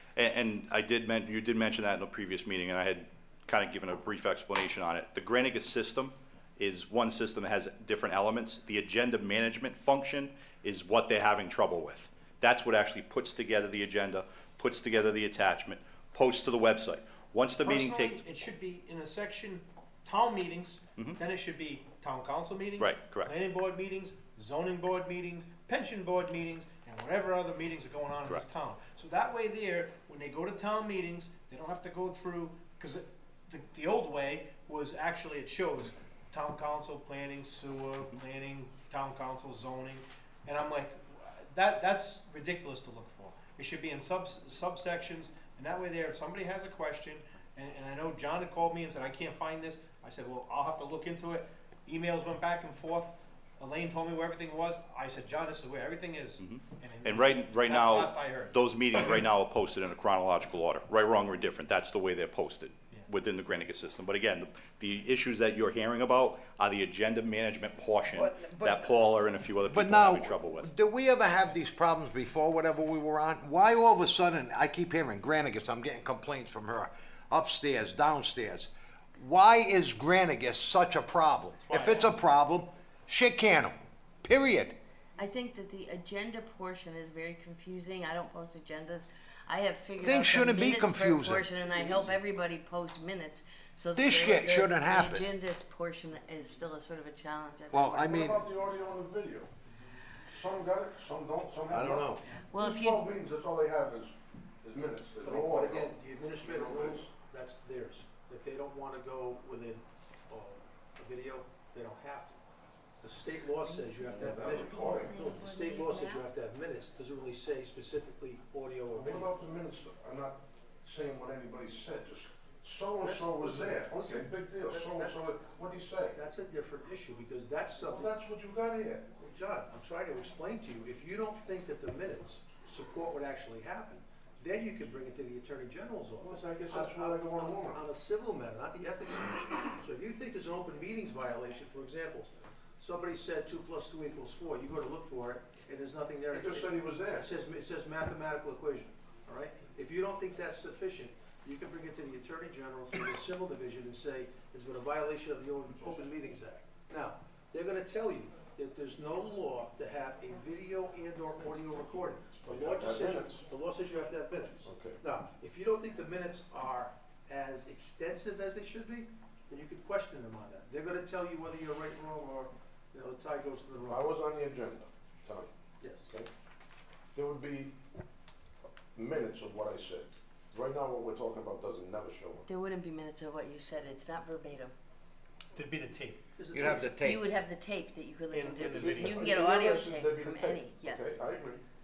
And, and I did men, you did mention that in a previous meeting, and I had kind of given a brief explanation on it. The Granicus system is one system that has different elements. The agenda management function is what they're having trouble with. That's what actually puts together the agenda, puts together the attachment, posts to the website. Once the meeting Personally, takes, Mm-hmm. It should be in a section, town meetings, then it should be town council meetings. Right, correct. Planning board meetings, zoning board meetings, pension board meetings, and whatever other meetings are going on in this Correct. town. So that way there, when they go to town meetings, they don't have to go through, cause it- the, the old way was actually, it shows town council, planning, sewer, planning, town council, zoning. And I'm like, that, that's ridiculous to look for. It should be in subs, subsections, and that way there, if somebody has a question, and, and I know John had called me and said, I can't find this, I said, well, I'll have to look into it. Emails went back and forth, Elaine told me where everything was, I said, John, this is where everything is. and right, That's the right now, last I heard. those meetings right now are posted in a chronological order. Right, wrong, or indifferent, that's the way they're posted within the Granicus system. But again, the, the issues that you're hearing about are the agenda management portion But- but- that Paula and a few other people But are now, having trouble with. do we ever have these problems before whatever we were on? Why all of a sudden, I keep hearing Granicus, I'm getting complaints from her upstairs, downstairs. Why is Granicus such a problem? If it's a problem, shit can 'em, period. I think that the agenda portion is very confusing. I don't post agendas. I have figured Things out shouldn't the be minutes per confusing. portion, and I help everybody post minutes. So that This the- shit the- shouldn't happen. The agendas portion is still a sort of a challenge. I Well, think. I What mean, about the audio and the video? Some got it, some don't, some I have not. don't know. Well, if These you- twelve meetings, that's all they have is, is minutes, there's But no but audio. again, the administrative rules, that's theirs. If they don't wanna go within, uh, a video, they don't have to. The state law says you have to have That's minutes. recording. No, the state law says you have to have minutes, doesn't really say specifically audio or What video. about the minutes? I'm not saying what anybody said, just so-and-so was there, okay, big deal, so-and-so, what'd he say? That's a different issue, because that's Well, something, that's what you got here. Well, John, I'm trying to explain to you, if you don't think that the minutes support what actually happened, then you could bring it to the Attorney General's office. Well, I guess that's where I go on the warrant. On a civil matter, not the ethics matter. So if you think there's an open meetings violation, for example, somebody said two plus two equals four, you go to look for it, and there's nothing there. He just said he was there. It says, it says mathematical equation, all right? If you don't think that's sufficient, you can bring it to the Attorney General, to the Civil Division, and say, it's been a violation of the Open- Open Meetings Act. Now, they're gonna tell you that there's no law to have a video and/or audio recording. The law have to have just says, minutes. the law says you have to have minutes. Okay. Now, if you don't think the minutes are as extensive as they should be, then you could question them on that. They're gonna tell you whether you're right, wrong, or, you know, the tie goes to the I wrong. was on the agenda, Tony, Yes. okay? There would be minutes of what I said. Right now, what we're talking about doesn't never show up. There wouldn't be minutes of what you said. It's not verbatim. There'd be the tape. Is it- You'd have to You tape. would have the tape that you could listen And- to. and the You- video. You can get You audio guys said tape there'd be from the tape. any, yes. Okay, I agree.